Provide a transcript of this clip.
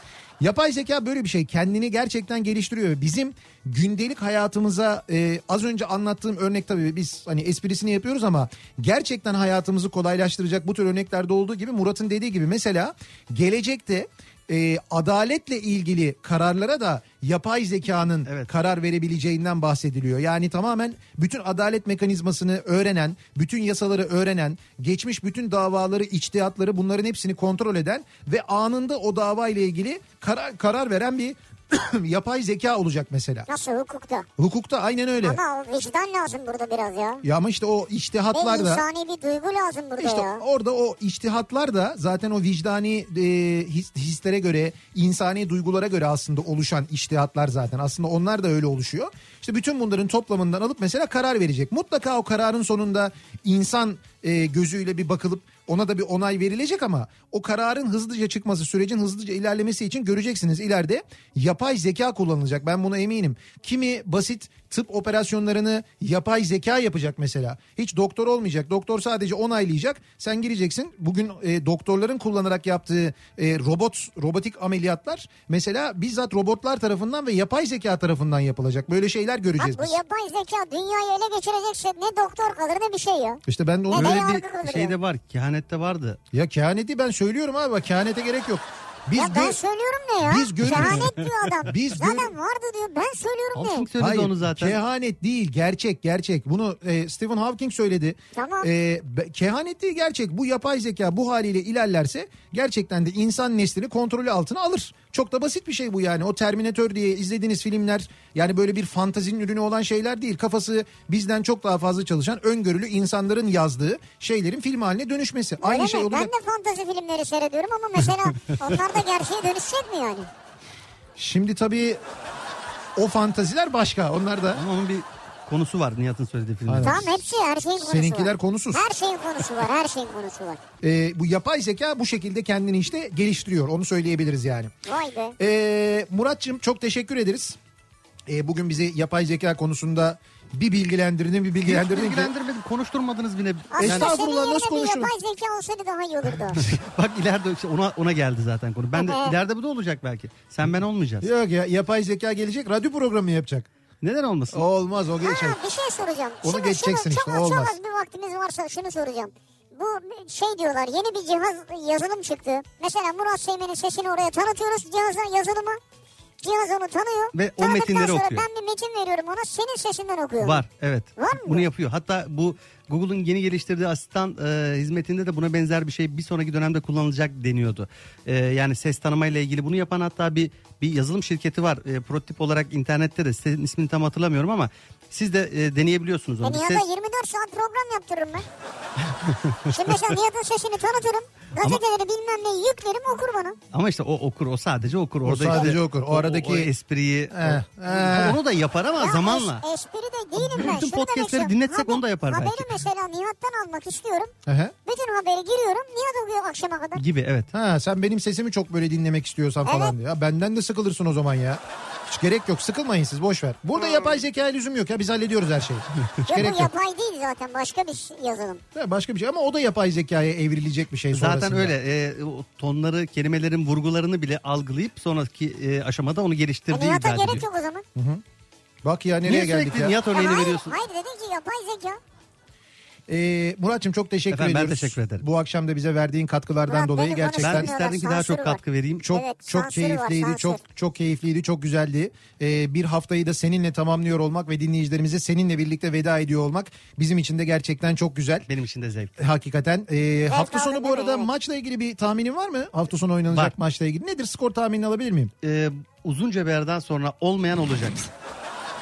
Yapay zeka böyle bir şey kendini gerçekten geliştiriyor. Bizim gündelik hayatımıza e, az önce anlattığım örnek tabii biz hani esprisini yapıyoruz ama gerçekten hayatımızı kolaylaştıracak bu tür örneklerde olduğu gibi Murat'ın dediği gibi mesela gelecekte e, adaletle ilgili kararlara da yapay zekanın Evet. karar verebileceğinden bahsediliyor. Yani tamamen bütün adalet mekanizmasını öğrenen, bütün yasaları öğrenen, geçmiş bütün davaları, içtihatları bunların hepsini kontrol eden ve anında o dava ile ilgili karar karar veren bir yapay zeka olacak mesela. Nasıl hukukta? Hukukta aynen öyle. Ama o vicdan lazım burada biraz ya. Ya ama işte o Ve içtihatlar da insani bir duygu lazım burada işte ya. orada o içtihatlar da zaten o vicdani e, his- hislere göre, insani duygulara göre aslında oluşan içtihatlar zaten. Aslında onlar da öyle oluşuyor. İşte bütün bunların toplamından alıp mesela karar verecek. Mutlaka o kararın sonunda insan e, gözüyle bir bakılıp ona da bir onay verilecek ama o kararın hızlıca çıkması, sürecin hızlıca ilerlemesi için göreceksiniz ileride yapay zeka kullanılacak. Ben buna eminim. Kimi basit tıp operasyonlarını yapay zeka yapacak mesela. Hiç doktor olmayacak. Doktor sadece onaylayacak. Sen gireceksin. Bugün e, doktorların kullanarak yaptığı e, robot robotik ameliyatlar mesela bizzat robotlar tarafından ve yapay zeka tarafından yapılacak. Böyle şeyler Bak göreceğiz bu biz. yapay zeka dünyayı ele geçirecekse ne doktor kalır ne bir şey ya. İşte ben de onu Ne böyle ya? bir Yargı Bir kalır şey ya. de var. Kehanette vardı. ya kehaneti ben söylüyorum abi bak kehanete gerek yok. Biz Ya ben gö- söylüyorum ne ya? biz görürüz. Kehanet diyor adam. Biz Zaten görürüz. vardı diyor ben söylüyorum Altık ne? söyledi onu zaten. kehanet değil gerçek gerçek. Bunu e, Stephen Hawking söyledi. Tamam. E, be- kehanet değil gerçek. Bu yapay zeka bu haliyle ilerlerse gerçekten de insan neslini kontrolü altına alır. Çok da basit bir şey bu yani. O Terminator diye izlediğiniz filmler yani böyle bir fantazinin ürünü olan şeyler değil. Kafası bizden çok daha fazla çalışan öngörülü insanların yazdığı şeylerin film haline dönüşmesi. Aynı Öyle şey mi? olacak. Ben de fantazi filmleri seyrediyorum ama mesela onlar da gerçeğe dönüşecek mi yani? Şimdi tabii o fantaziler başka. Onlar da Ama onun bir konusu var Nihat'ın söylediği filmde. Aynen. Tamam hepsi her şeyin konusu var. Seninkiler konusuz. Her şeyin konusu var her şeyin konusu var. Ee, bu yapay zeka bu şekilde kendini işte geliştiriyor. Onu söyleyebiliriz yani. Vay be. Ee, Murat'cığım çok teşekkür ederiz. Ee, bugün bizi yapay zeka konusunda bir bilgilendirdin bir Hiç bilgilendirdin ki. bilgilendirmedin, konuşturmadınız bile. E, Aslında Yani, estağfurullah, senin nasıl yerine bir konuşurum? yapay zeka olsaydı daha iyi olurdu. bak ileride işte ona ona geldi zaten konu. Ben de Aha. ileride bu da olacak belki. Sen ben olmayacağız. Yok ya yapay zeka gelecek radyo programı yapacak. Neden olmasın? Olmaz o geçer. Ha, bir şey soracağım. Onu geçeceksin şunu, işte, çok az- çok olmaz. az bir vaktimiz varsa şunu soracağım. Bu şey diyorlar yeni bir cihaz yazılım çıktı. Mesela Murat Seymen'in sesini oraya tanıtıyoruz cihaza yazılıma. Cihaz onu tanıyor. Ve o Tanıdıktan metinleri sonra okuyor. Ben bir metin veriyorum ona senin sesinden okuyor. Var evet. Var mı? Bunu yapıyor. Hatta bu Google'un yeni geliştirdiği asistan e, hizmetinde de buna benzer bir şey bir sonraki dönemde kullanılacak deniyordu. E, yani ses tanımayla ilgili bunu yapan hatta bir bir yazılım şirketi var. E, prototip olarak internette de sitenin ismini tam hatırlamıyorum ama siz de e, deneyebiliyorsunuz E onu. Nihat'a Ses- 24 saat program yaptırırım ben. Şimdi mesela Nihat'ın sesini tanıtırım. Gazeteleri bilmem ne yüklerim okur bana. Ama işte o okur, o sadece okur. Orada sadece işte okur. O o- aradaki- o espriyi Eh, eh. onu da yapar ama Ya zamanla. Es, espri de değilim ben. Bütün Şunu demek podcastleri istiyorum. dinletsek Haber- onu da yapar haberi belki. mesela Nihat'tan almak istiyorum. Ehe. Bütün haberi giriyorum. Nihat okuyor akşama kadar. Gibi evet. Ha sen benim sesimi çok böyle dinlemek istiyorsan falan diyor. Ya benden de sıkılırsın o zaman ya. Hiç gerek yok sıkılmayın siz boş ver. Burada yapay zekaya lüzum yok ya biz hallediyoruz her şeyi. Hiç Ya gerek bu yok. yapay değil zaten başka bir şey yazılım. Ha, Başka bir şey ama o da yapay zekaya evrilecek bir şey sonrasında. Zaten öyle e, o tonları, kelimelerin vurgularını bile algılayıp sonraki e, aşamada onu E, geliştirdiği Nihat'a iddia ediliyor. gerek yok o zaman. Bak ya nereye Niye geldik sürekli ya. Nihat Ya örneğini hayır, veriyorsun? hayır dedin ki yapay zeka. Ee, Murat'cığım çok teşekkür Efendim, ben ediyoruz. teşekkür ederim. Bu akşam da bize verdiğin katkılardan Murat, dolayı beni Ben gerçekten konuşturmuyorlar, isterdim ki daha çok sansür var. katkı vereyim. çok Evet, çok sansürü var, keyifliydi. sansür. Çok çok keyifliydi. Çok güzeldi. Ee, bir haftayı da seninle tamamlıyor olmak ve dinleyicilerimize seninle birlikte veda ediyor olmak bizim için de gerçekten çok güzel. Benim için de zevk. Hakikaten. Ee, hafta sonu bu aldım, arada evet. maçla ilgili bir tahminin var mı? Hafta sonu oynanacak Var. maçla ilgili. Nedir skor tahminini alabilir miyim? Ee, uzunca bir aradan sonra olmayan olacak.